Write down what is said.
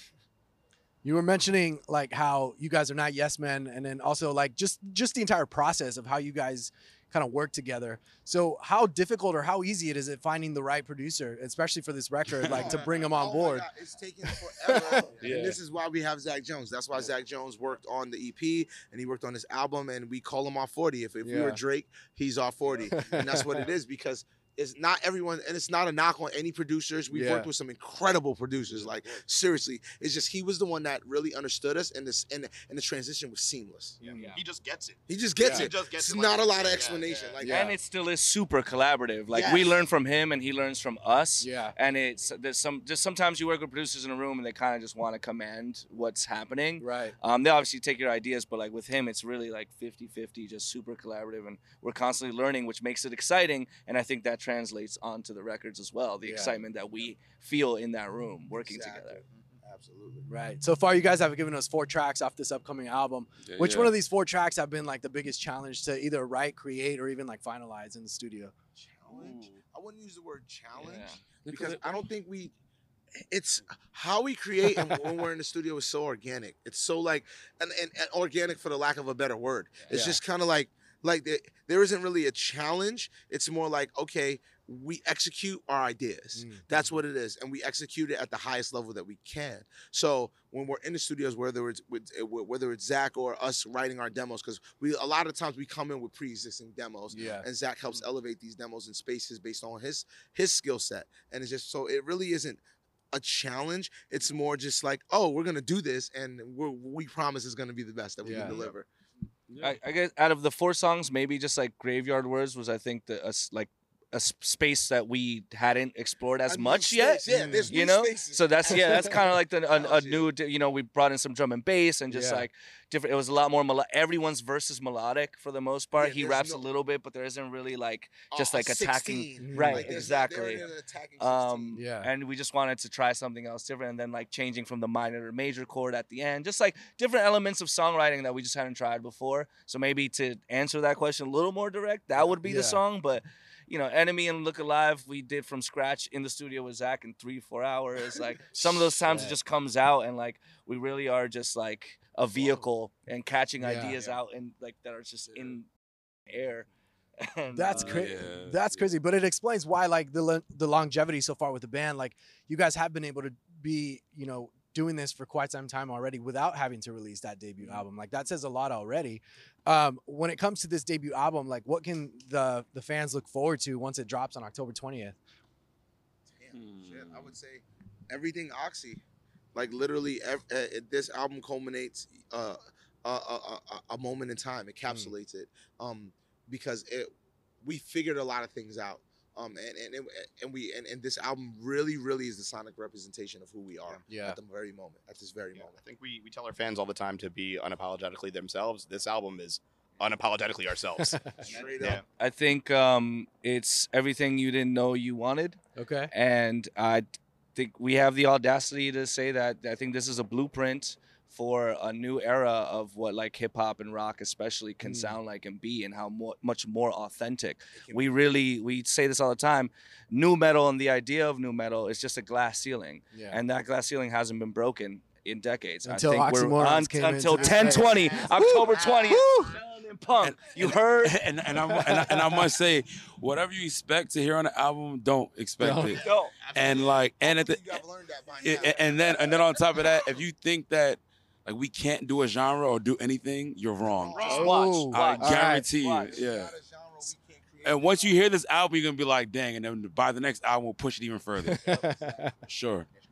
you were mentioning like how you guys are not yes men, and then also like just just the entire process of how you guys kind of work together. So how difficult or how easy it is it finding the right producer, especially for this record, like to bring them oh on Oh my board? God, it's taken forever. Yeah. And this is why we have Zach Jones. That's why Zach Jones worked on the EP and he worked on this album and we call him our 40. If, if we were Drake, he's our 40. and that's what it is because it's not everyone and it's not a knock on any producers. We've Yeah. worked with some incredible producers. Like seriously. It's just he was the one that really understood us and this and, and the transition was seamless. Yeah. Yeah. He just gets it. He just gets He it. just gets It's it like not a lot of explanation. yeah. Like Yeah. And it still is super collaborative. Like we learn from him, and he learns from us. Yeah, and it's there's some just sometimes you work with producers in a room and they kind of just want to command what's happening right. um, they obviously take your ideas but like with him it's really like 50-50 just super collaborative and we're constantly learning which makes it exciting and i think that translates onto the records as well the Yeah. excitement that we feel in that mm-hmm. room working Exactly. together mm-hmm. Absolutely. Right. So far, you guys have given us four tracks off this upcoming album. Yeah, Which yeah. one of these four tracks have been like the biggest challenge to either write, create, or even like finalize in the studio? Challenge. I wouldn't use the word challenge Yeah. because I don't eh. think we. It's how we create and when we're in the studio is so organic. It's so like and, and, and organic for the lack of a better word. It's Yeah. just kind of like like there, there isn't really a challenge. It's more like okay, we execute our ideas. Mm. That's what it is, and we execute it at the highest level that we can. So when we're in the studios, whether it's eh, whether it's Zach or us writing our demos, because we a lot of times we come in with pre-existing demos, Yeah. and Zach helps elevate these demos and spaces based on his his skill set. And it's just so it really isn't a challenge. It's more just like, oh, we're gonna do this, and we're, we promise it's gonna be the best that we Yeah. can deliver. I, I guess out of the four songs, maybe just like Graveyard Words was I think the s like a s- space that we hadn't explored as A new much yet. Yeah, there's You new know, spaces. so that's yeah, that's kind of like the, a, a new, you know, we brought in some drum and bass and just Yeah. like different. It was a lot more. Melo- everyone's verse is melodic for the most part. Yeah, he raps no- a little bit, but there isn't really like Uh, just a like attacking. 16. Right, Like, there's not- they're exactly. attacking Um, Yeah. and we just wanted to try something else different, and then like changing from the minor to major chord at the end, just like different elements of songwriting that we just hadn't tried before. So maybe to answer that question a little more direct, that would be Yeah. the song. But you know, Enemy and Look Alive, we did from scratch in the studio with Zach in three, four hours. Like some of those times Shit. it just comes out, and like we really are just like a vehicle and catching Yeah. ideas Yeah. out and like that are just in air. And, That's uh, crazy. yeah, That's crazy, but it explains why like the lo- the longevity so far with the band. Like you guys have been able to be, you know, doing this for quite some time already without having to release that debut Mm-hmm. album. Like that says a lot already. Um, when it comes to this debut album, like what can the the fans look forward to once it drops on October twentieth? Damn, shit, I would say everything Oxy. Like literally, ev- uh, this album culminates uh, a, a, a, a moment in time, encapsulates it, um, because it we figured a lot of things out, um, and and and, and we and, and this album really, really is the sonic representation of who we are Yeah. at the very moment, at this very Yeah, moment. I think we, we tell our fans all the time to be unapologetically themselves. This album is unapologetically ourselves. Straight yeah. up. I think um, it's everything you didn't know you wanted. Okay. and I think we have the audacity to say that I think this is a blueprint for a new era of what like hip hop and rock especially can Mm. sound like and be and how more, much more authentic. We really we say this all the time. Nu metal and the idea of nu metal is just a glass ceiling, Yeah. and that glass ceiling hasn't been broken in decades. Until I think we're on, until 1020. October 20th. Melanin Punk. And- you and- heard? and and I and I, and I must say, whatever you expect to hear on the album, don't expect Don't. it. Go. And like, and at the, you that by it- and then and then on top of that, if you think that like we can't do a genre or do anything, you're wrong. Just Oh, watch. I watch. All right. guarantee you, watch. Yeah. not a genre we can't create. And once you hear this album, you're gonna be like, dang, and then by the next album, we'll push it even further. Sure.